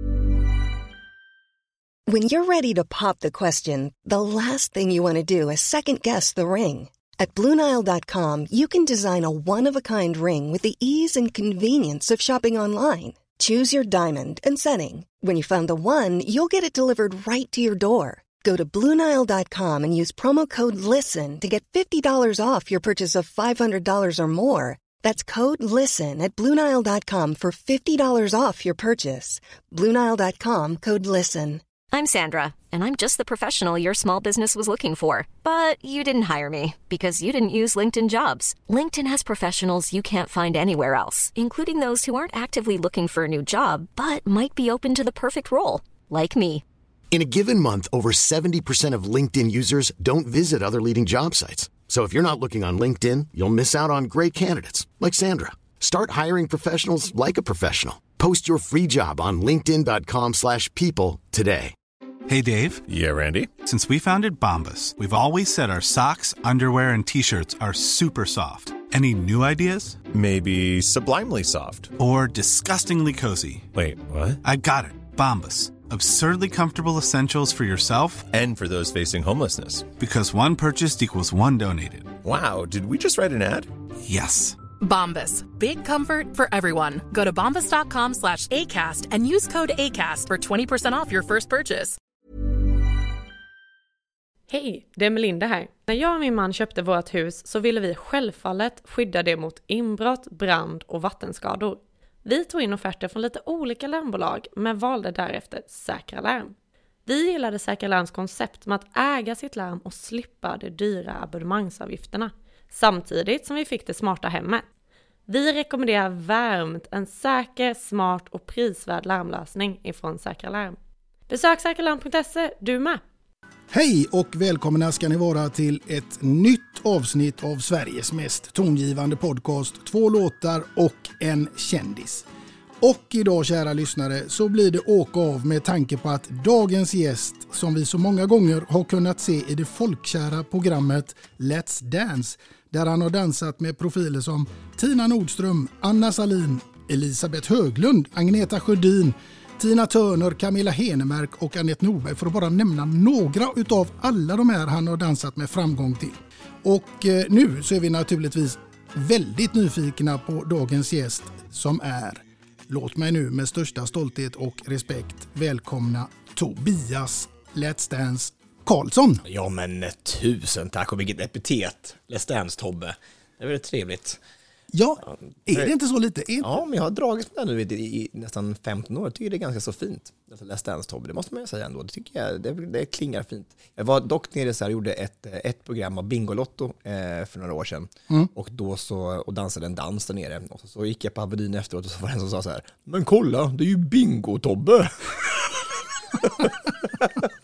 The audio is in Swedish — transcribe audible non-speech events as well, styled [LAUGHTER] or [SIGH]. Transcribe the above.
When you're ready to pop the question, the last thing you want to do is second guess the ring. At Bluenile.com, you can design a one of a kind ring with the ease and convenience of shopping online. Choose your diamond and setting. When you find the one, you'll get it delivered right to your door. Go to Bluenile.com and use promo code LISTEN to get $50 off your purchase of $500 or more. That's code LISTEN at Bluenile.com for $50 off your purchase. Bluenile.com code LISTEN. I'm Sandra, and I'm just the professional your small business was looking for. But you didn't hire me because you didn't use LinkedIn jobs. LinkedIn has professionals you can't find anywhere else, including those who aren't actively looking for a new job but might be open to the perfect role, like me. In a given month, over 70% of LinkedIn users don't visit other leading job sites. So if you're not looking on LinkedIn, you'll miss out on great candidates like Sandra. Start hiring professionals like a professional. Post your free job on linkedin.com/people today. Hey Dave, Yeah, Randy. since we founded Bombus, we've always said our socks, underwear, and t-shirts are super soft. Any new ideas? Maybe sublimely soft. Or disgustingly cozy? Wait, what? I got it. Bombus. Absurdly comfortable essentials for yourself And for those facing homelessness. because one purchased equals one donated. Wow, did we just write an ad? Yes. Bombas. Big comfort for everyone. Go to bombas.com slash ACAST and use code ACAST for 20% off your first purchase. Hej, det är Melinda här. När jag och min man köpte vårt hus så ville vi självfallet skydda det mot inbrott, brand och vattenskador. Vi tog in offerter från lite olika larmbolag men valde därefter Säkra Larm. Vi gillade Säkra Larms koncept med att äga sitt larm och slippa de dyra abonnemangsavgifterna. Samtidigt som vi fick det smarta hemmet. Vi rekommenderar varmt en säker, smart och prisvärd larmlösning ifrån Säkra Larm. Besök säkralarm.se du med! Hej och välkomna ska ni vara till ett nytt avsnitt av Sveriges mest tongivande podcast. Två låtar och en kändis. Och idag kära lyssnare så blir det åka av med tanke på att dagens gäst som vi så många gånger har kunnat se i det folkkära programmet Let's Dance där han har dansat med profiler som Tina Nordström, Anna Salin, Elisabeth Höglund, Agneta Sjödin, Tina Turner, Camilla Henemark och Anette Norberg för att bara nämna några utav alla de här han har dansat med framgång till. Och eh, nu så är vi naturligtvis väldigt nyfikna på dagens gäst som är, låt mig nu med största stolthet och respekt välkomna Tobias Let's Dance Karlsson. Ja men tusen tack och vilket epitet. Let's Dance Tobbe. Det är väldigt trevligt. Ja, är det inte så lite? Är... Ja, men jag har dragits med det nu i, i nästan 15 år. Jag tycker det är ganska så fint. Alltså Let's Dance Tobbe, det måste man ju säga ändå. Det tycker jag, det, det klingar fint. Jag var dock nere så här, gjorde ett, ett program av Bingolotto eh, för några år sedan. Och då så, och dansade en dans där nere. Och så, så gick jag på Avenyn efteråt och så var det en som sa så här, men kolla, det är ju Bingo-Tobbe. [LAUGHS]